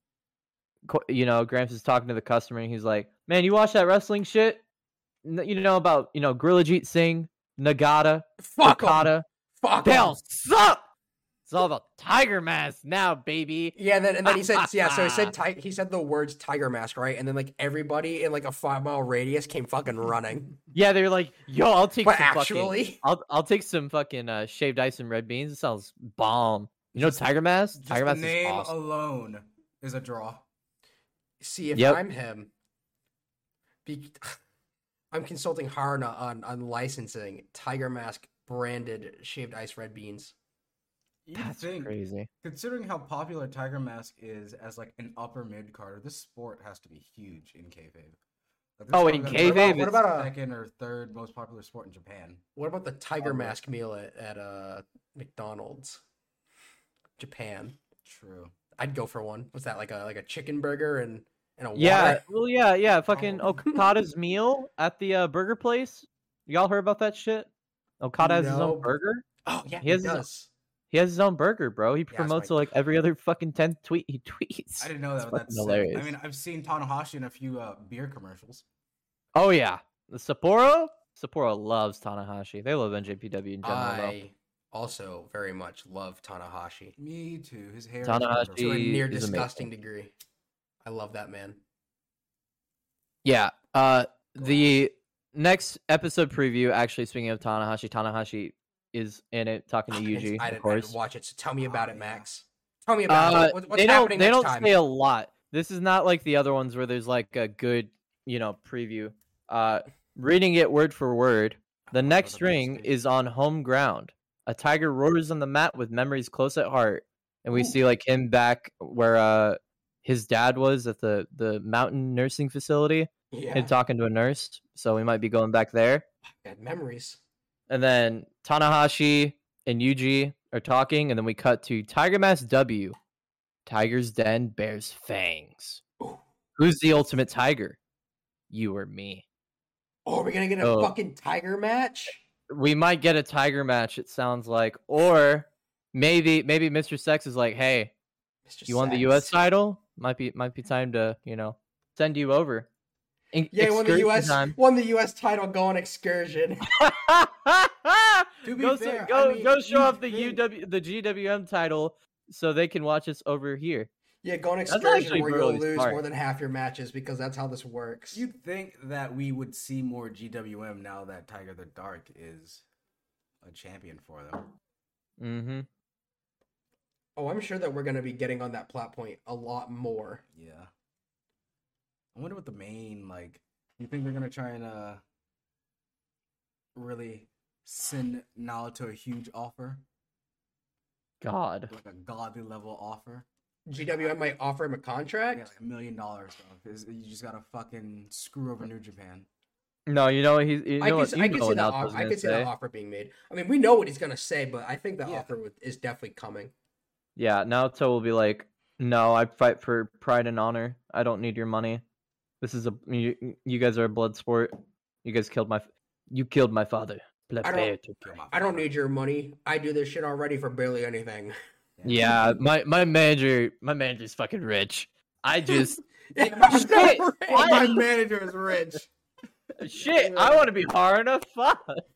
Qu- you know, Gramps is talking to the customer, and he's like, "Man, you watch that wrestling shit? N- You know about you know Grilajit Singh, Nagata, Fuck 'em. Okada? Fuck 'em. They all suck. It's all about Tiger Mask now, baby." Yeah, and then, and then he said, yeah. So he said, ti- he said the words "tiger mask," right? And then like everybody in like a five mile radius came fucking running. Yeah, they're like, "Yo, I'll take but some fucking, actually, I'll I'll take some fucking uh, shaved ice and red beans. It sounds bomb." You know, Just- Tiger Mask. Just Tiger the Mask is name awesome. alone is a draw. see if Yep. I'm him. Be- I'm consulting Harna on on licensing tiger mask branded shaved ice red beans. You That's think, crazy. considering how popular Tiger Mask is as like an upper mid carder, this sport has to be huge in kayfabe. Like, this Oh, is in probably kayfabe, the What about- what about, uh, second or third most popular sport in Japan? What about the tiger Onward. mask meal at, at uh McDonald's, Japan? True. I'd go for one. What's that like a like a chicken burger and and a Yeah, water? well, yeah, yeah. Fucking Oh. Okada's meal at the uh, burger place. Y'all heard about that shit? Okada has his No, own but- burger. Oh yeah, He he has his- does. He has his own burger, bro. He it's promotes it like- like every other fucking tenth tweet he tweets. I didn't know that. It's But that's fucking sick. I hilarious. mean, I've seen Tanahashi in a few uh, beer commercials. Oh yeah, the Sapporo. Sapporo loves Tanahashi. They love NJPW in general. though. I also very much love Tanahashi Me too. His hair. is Tanahashi- to a wonderful. He near is amazing. disgusting degree. I love that man. Yeah. Uh, the next episode preview. Actually, speaking of Tanahashi, Tanahashi is in it talking to It's- Yuji. I, didn't, of I course. didn't watch it, so tell me Oh, about it, yeah. Max. Tell me about Uh, it. What- What's they don't. happening They next don't time? say a lot. This is not like the other ones where there's like a good, you know, preview. Uh, reading it word for word, the next ring is on home ground. A tiger roars on the mat with memories close at heart, and we Ooh. see like him back where uh his dad was at the the mountain nursing facility yeah. and talking to a nurse. So we might be going back there. God, memories. And then Tanahashi and Yuji are talking, and then we cut to Tiger Mask W. Tiger's Den bears fangs. Ooh. Who's the ultimate tiger? You or me. Oh, are we gonna get a Oh. fucking tiger match? We might get a tiger match, it sounds like. Or maybe maybe Mr. Sex is like, hey, Mr. you won the Sax. US title? Might be might be time to, you know, send you over. In- Yeah, he won the excursion US time. won the US title go on excursion. To be go, s- fair, I go, mean, go show you'd off the think- UW the GWM title so they can watch us over here. yeah, go on actually excursion where you'll really lose smart. more than half your matches because that's how this works. You'd think that we would see more GWM now that Tiger the Dark is a champion for them. Mm-hmm. Oh, I'm sure that we're gonna be getting on that plot point a lot more. Yeah. I wonder what the main like. You think they're gonna try and uh really send Naruto a huge offer, God. like a godly level offer? GWM might offer him a Yeah, contract. like a million dollars. though, 'cause You just gotta fucking screw over New Japan. No, you know what he's. You know I can, what, see- you I can know see what that. Naoto's Off, I gonna can see that say. offer being made. I mean, we know what he's gonna say, but I think that Yeah. offer would, is definitely coming. Yeah, Naoto will be like, "No, I fight for pride and honor. I don't need your money. This is a you. You guys are a blood sport. You guys killed my. f- You killed my father. don't- Plebeia to Kill pay." my I don't father. need your money. I do this shit already for barely anything. Yeah, my my manager, my manager's fucking rich. I just shit, Right. My manager is rich. shit. I want to be hard enough. Fuck.